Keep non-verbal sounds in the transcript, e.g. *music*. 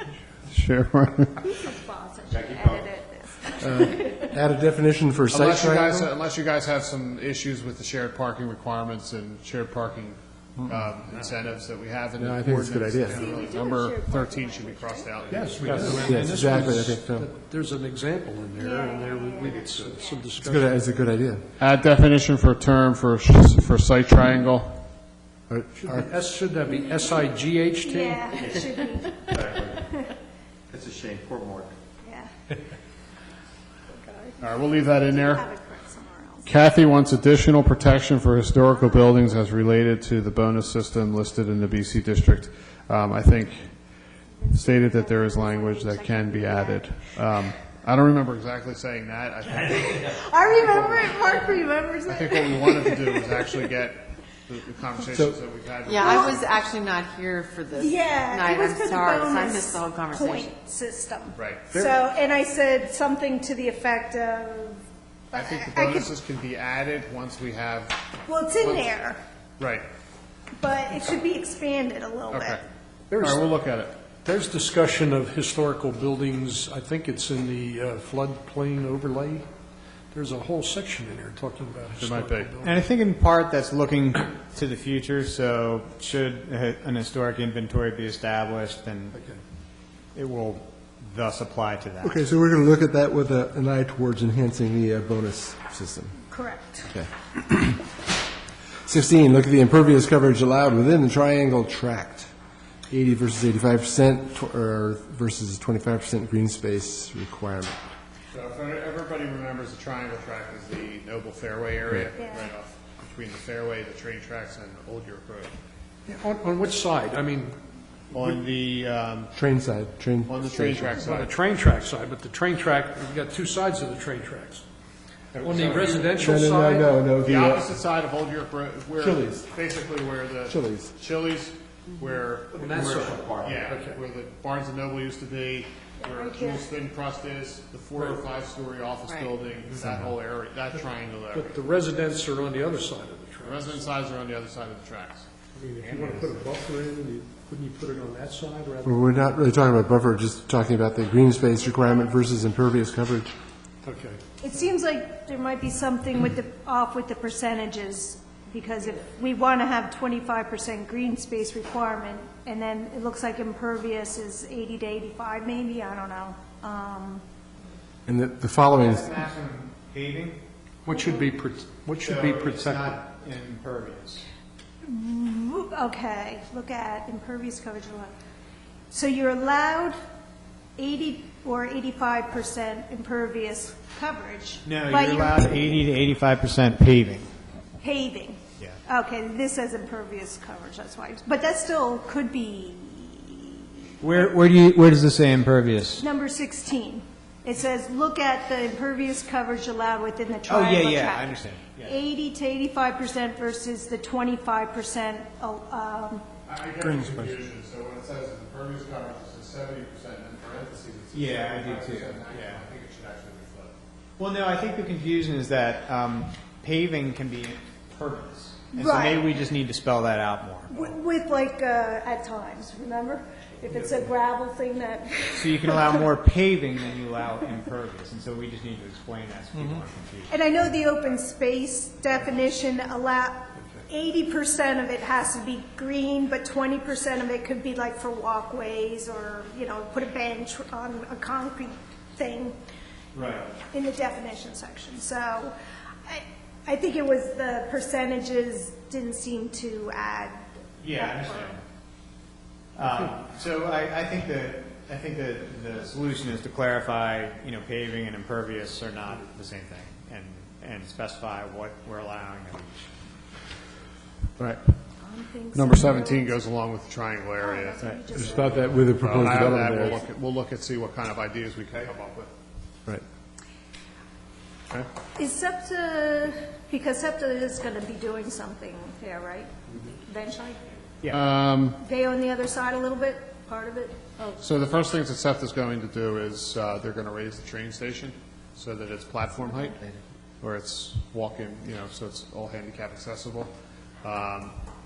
Sure. Becky Poe. Add a definition for site Unless you guys, triangle? unless you guys have some issues with the shared parking requirements and shared parking um, incentives that we have in the No, I ordinance. think it's a good idea. you know, Number 13 should be crossed out. Yes, we do. And Yes, this exactly, was- I think so. There's an example in there, and there we- we had s- some It's good, uh, discussion. it's a good idea. Add definition for term for, for site triangle. Or- Should or- be S- Should that be S-I-G-H-T? Yeah, it should *laughs* be, It's a shame, poor Mark. yeah. All right, we'll leave that in there. Have it correct somewhere else. Kathy wants additional protection for historical buildings as related to the bonus system listed in the BC district. Um, I think stated that there is language that can be added. Um, I don't remember exactly saying that. I think- I remember it, Mark remembers I it. think what we wanted to do was *laughs* actually get the the conversations that we've had. with- Yeah, I was actually not here for this Yeah, night, it was I'm for the sorry, 'cause I bonus missed the whole conversation. point system. Right. So, and I said something to the effect of, I think the I- I could- bonuses can be added once we have, well, it's in Well, there, right, but it should be expanded a little okay. bit. All right, we'll look at it. There's discussion of historical buildings, I think it's in the uh, floodplain overlay. There's a whole section in there talking about might historical be. buildings. And I think in part that's looking *coughs* to the future, so should a- an historic inventory be established, then it will thus apply to that. Okay, so we're going to look at that with a- an eye towards enhancing the uh, bonus system. Correct. Okay. 16, look at the impervious coverage allowed within the triangle tract. 80 versus 85 percent, or versus 25 percent green space requirement. So if everybody remembers, the triangle track is the Noble Fairway area, right off between the fairway, the train tracks, and Old York Road. On, on which side? I mean, On the, um, Train side, train. on the train track on the side. train track side, but the train track, you've got two sides of the train tracks. On the No, residential no, no, side, no, no, The the, uh, opposite side of Old York Road, where, Chili's. basically where the. Chili's. Chili's, where, on that side. yeah, Okay. where the Barnes and Noble used to be, where Jules Thin Crust is, the four or five story office Right. building, Mm-hmm. that whole area, that triangle area. But the residents are on the other side of the The track. resident sides are on the other side of the tracks. I mean, if you want to put a buffer in, you- wouldn't you put it on that side rather Well, We're not really talking about buffer, just talking about the green space requirement versus impervious coverage. Okay. It seems like there might be something with the, off with the percentages, because if we want to have twenty-five percent green space requirement, and then it looks like impervious is eighty to eighty-five maybe, I don't know. Um, And the, the following is, Maximum paving, What should be, pro- what should be protected? impervious. whoop, Okay, look at impervious coverage allowed. So you're allowed eighty or eighty-five percent impervious coverage. No, but you're allowed 80 to 85 percent paving. Paving. Yeah. Okay, this says impervious coverage, that's why, but that still could be Where, where do you, where does this say impervious? Number 16, it says, "Look at the impervious coverage allowed within the Oh, yeah, triangle tract." yeah, I understand, yeah. 80 to 85 percent versus the 25 percent, um, I get the confusion, so when it says impervious coverage is seventy percent, in parentheses, it's. Yeah, I do 75%, too, yeah. I think it should actually be flipped. Well, no, I think the confusion is that um, paving can be impervious. And so Right. maybe we just need to spell that out more. wi- with like, uh, at times, remember? If it's a gravel thing that, *laughs* So you can allow more paving than you allow impervious, and so we just need to explain that so people aren't confused. *laughs* and I know the open space definition allow, 80 percent of it has to be green, but 20 percent of it could be like for walkways or, you know, put a bench on a concrete thing. Right. in the definition section. So I, I think it was the percentages didn't seem to add. Yeah, I understand. Um, So I, I think that, I think that the solution is to clarify, you know, paving and impervious are not the same thing, and, and specify what we're allowing of each. Right. things. Number 17 goes along with the triangle area. just thought that with the Well, proposed I- I- We'll development look, at- we'll look and see what kind of ideas we can come up with. there. Right. Is SEPTA, because SEPTA is going to be doing something there, right? Mm-hmm. Eventually? Um, They on the other side a little bit, part of it? Oh, So the first things that Seth is going to do is, uh, they're going to raise the train station so that it's platform height, or it's walk-in, you know, so it's all handicap accessible. Um,